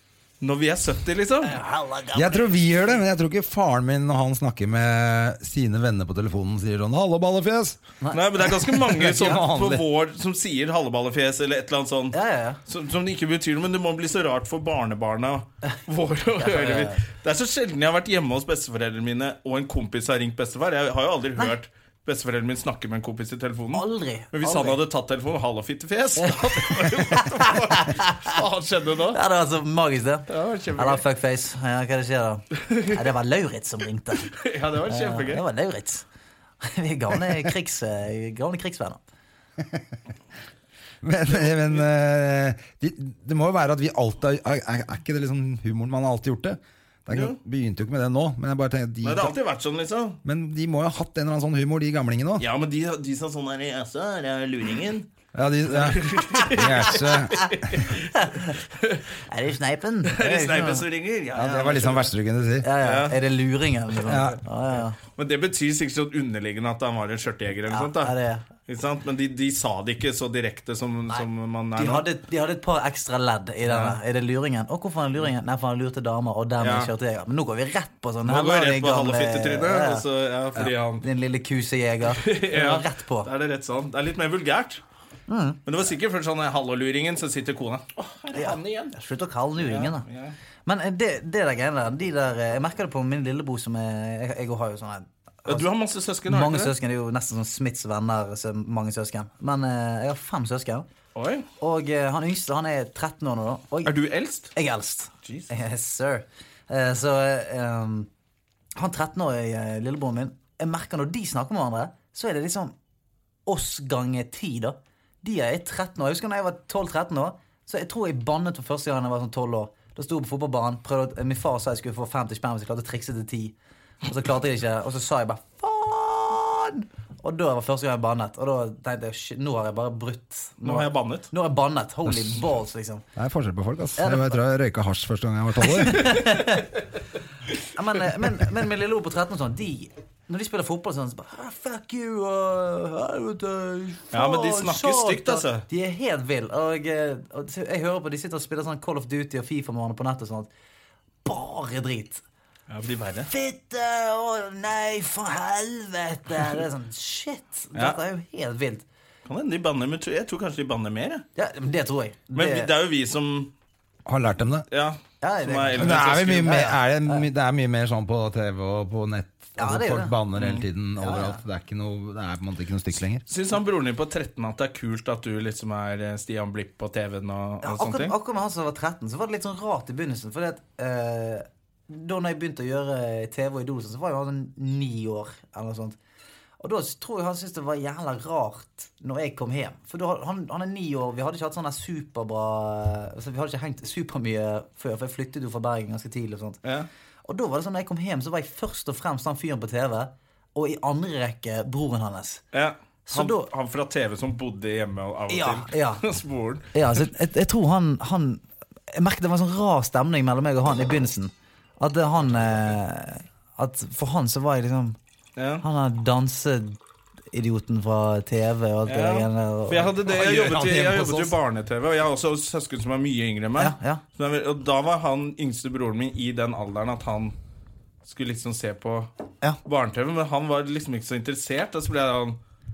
når vi er 70, liksom. Jeg tror vi gjør det, men jeg tror ikke faren min når han snakker med sine venner på telefonen, sier sånn 'hallo, ballefjes'. Nei, men Det er ganske mange som, på vanlig. vår, som sier halleballefjes eller et eller annet sånt. Ja, ja, ja. Som, som det ikke betyr noe, men det må bli så rart for barnebarna våre å høre. Det er så sjelden jeg har vært hjemme hos besteforeldrene mine, og en kompis har ringt bestefar. Jeg har jo aldri hørt besteforeldrene mine snakke med en kompis i telefonen. Aldri, Men hvis han aldri. hadde tatt telefonen 'hallo, fittefjes' da hadde jeg bare, Hva faen skjedde da? Ja, det var så magisk, det. Ja, det var kjempegøy. Eller fuckface. Ja, hva er det skjer da? Ja, det var Lauritz som ringte. Ja, det var Ja, kjempegøy. det var Lauritz. Vi er gamle, krigs, eh, gamle krigsvenner. Men, men eh, de, det må jo være at vi alltid har- er, er ikke det liksom humoren man har alltid gjort det? det er ikke, Jo. Begynte jo ikke med det nå, men jeg bare tenker Nei, det har de, alltid vært sånn, liksom. Men de må jo ha hatt en eller annen sånn humor, de gamlingene òg. Ja, men de, de som sånn er i ESA, er luringen. Ja, de, ja. Jæsje. Er det sneipen? Er det sneipen som ringer? Ja, Ja, det var liksom verste du kunne si. Ja, ja. Er det luringen? Liksom? Ja. Ja. Ja, ja. Men det betyr sikkert sånn underliggende at han var en skjørtejeger eller noe sånt. Ja, da det er- Ikke sant? Men de, de sa det ikke så direkte som, som man er De, nå. hadde, de hadde et par ekstra ledd i denne. Er det luringen? Og hvorfor er det luringen? Nei, for han lurte damer, og dermed Ja. kjørte jeger. Men nå går vi rett på sånn. Man Her var går de rett på gamle- halvfittetrynet. Ja, ja. og så- Ja, fordi han Din lille kusejeger. Ja. Ja, Rett på. Mm. Da er det rett sånn. Det er litt mer vulgært. Men det var sikkert først sånn halloluringen, så sitter kona Åh, er det han igjen? Slutt å kalle den uringen, da. Ja. Men eh, det, det der greiene der, de der eh, Jeg merker det på min lillebro som er Jeg, jeg har jo sånn Ja, du har masse søsken, har du Mange ikke det? søsken. Det er jo nesten sånn Smiths venner. Så mange søsken. Men eh, jeg har fem søsken. Oi. Og eh, han yngste han er 13 år nå, da. Og Er du eldst? jeg er eldst. Jesus. Yes, sir. Eh, så eh, um, han 13-årige eh, lillebroren min Jeg merker når de snakker med hverandre, så er det liksom oss ganger ti, da. De er 13 år. Jeg husker da jeg var 12-13 år, så jeg tror jeg bannet for første gang da jeg var sånn 12 år. Da sto jeg på fotballbanen, prøvde, min far sa jeg skulle få 50 spenn hvis jeg klarte å trikse til 10. Og så klarte jeg det ikke, og så sa jeg bare faen! Og da var første gang jeg bannet. Og da tenkte jeg shit, nå har jeg bare brutt. Nå har jeg bannet. Nå har jeg bannet. Holy balls, liksom. Det er forskjell på folk, ass. Ja, det- Jeg tror jeg røyka hasj første gang jeg var tolv år. Ja, men, eh, men, men min lille O på 13 og sånn, de, når de spiller fotball sånn, så bare ah, Fuck you og «Ah, helvete Ja, men de faen, snakker satan. stygt, altså. De er helt ville. Og, eh, og så- jeg hører på de sitter og spiller sånn Call of Duty og Fifa med hverandre på nettet og sånn. Bare drit. Ja, det blir verre. Fitte! Å nei, for helvete! Det er sånn shit. Ja. Dette er jo helt vilt. Kan hende de banner, men jeg tror kanskje de banner mer. jeg. Ja, men det tror jeg. Men vi- det, det er jo vi som Har lært dem det. Ja, Ja, det- som er Men det eldre er, søsken. vel mye mer, er det, my- det er mye mer sånn på TV og på nett. Ja, Altså, det er folk det. banner hele tiden overalt. Det er, ikke noe, det er på en måte ikke noe stygt lenger. Syns han broren din på 13 at det er kult at du liksom er eh, Stian Blipp på TV-en og, Ja, og sånne akkurat, ting? akkurat når han som var 13, så var det litt sånn rart i begynnelsen. Fordi at eh, Da når jeg begynte å gjøre TV og Idol, og sånn, så var jo han sånn ni år. eller noe sånt Og da tror jeg han syntes det var jævla rart når jeg kom hjem. For da, han, han er ni år, vi hadde ikke hatt sånn der superbra altså, Vi hadde ikke hengt supermye før, for jeg flyttet jo fra Bergen ganske tidlig. og sånt Ja. Og da var det sånn når jeg kom hjem, så var jeg først og fremst han fyren på TV, og i andre rekke broren hans. Ja. Så Han, da- han fra TV som bodde hjemme av og Ja, til. ja. Hos broren. Ja, altså, jeg, jeg tror han, han Jeg merket det var en sånn rar stemning mellom meg og han i begynnelsen. At eh, han eh, At for han så var jeg liksom Ja. Han er danseidioten fra TV eh, og alt det Ja. der greiene der. For jeg, hadde det, jeg jobbet, i- jeg jobbet jo i barne-TV, og jeg har også søsken som er mye yngre enn meg. Ja, ja. Så det er vel- Og da var han yngste broren min i den alderen at han skulle liksom se på Ja. barne-TV, men han var liksom ikke så interessert. Og så ble jeg han